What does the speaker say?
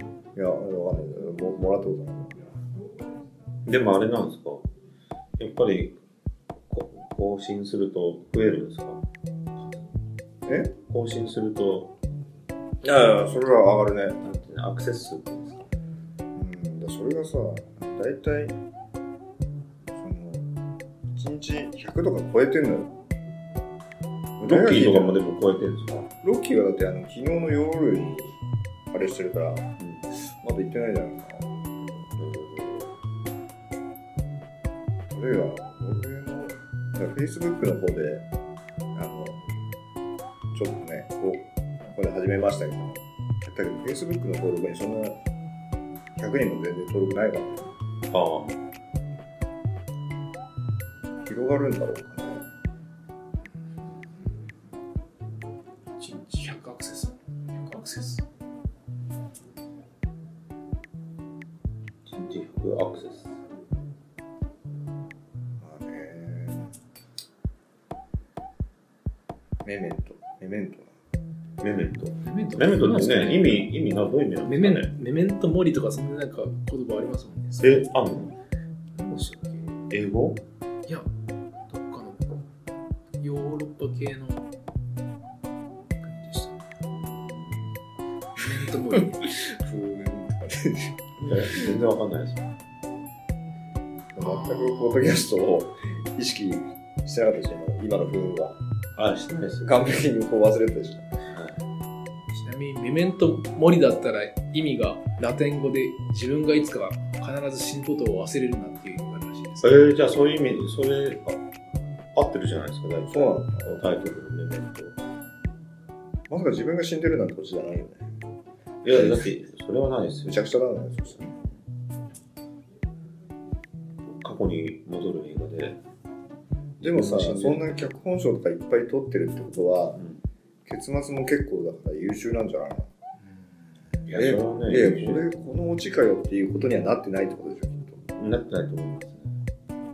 やわかんないももらったことないでもあれなんですかやっぱり、こ更新すると増えるんですかえ更新すると、いやいやそれは上がるねなんていうのアクセス数っていうんですかうんだからそれがさ大体1日100とか超えてんのよ。ロッキーとかもでも超えてるんですかロッキーはだってあの昨日の夜にあれしてるから、まだ行ってないじゃないですか。それが、俺の、Facebook の方で、あの、ちょっとね、こう、これ始めましたけど、だけど Facebook の登録にそんな100人も全然登録ないから、ね、あ広がるんだろうかね。 1日100アクセス。100アクセス。あ、1日100アクセス。まあね。メメント、メメント。メメント。メメントメメントってね、意味、意味な、どういう意味なんメですメンかね。メメントモリとか、そんななんか言葉ありますもんね。え、あんのどうしたっけ英語いや、どっかのヨーロッパ系の国でした。メメントモリ。風面とかね。え全然わかんないです。全くポッドキャストを意識してなかったし、今の風は。あ、してないです。完璧にこう忘れてたし。ちなみに、メメントモリだったら意味がラテン語で自分がいつか必ず死ぬことを忘れるなっていう意味があるらしいです。えー、じゃあそういう意味、それ、あ合ってるじゃないですか、大体。そうなのタイトルのメメント。まさか自分が死んでるなんてことじゃないよね。いや、だって、それはないですめよち。ゃくちゃだな、そしたら。過去に戻る映画で。でもさ、死でるそんな脚本賞とかいっぱい取ってるってことはう、ん結末も結構だから優秀なんじゃないのいや、そえれはね、え、これ、このオチかよっていうことにはなってないってことでしょ、きっと。なってないと思いますね。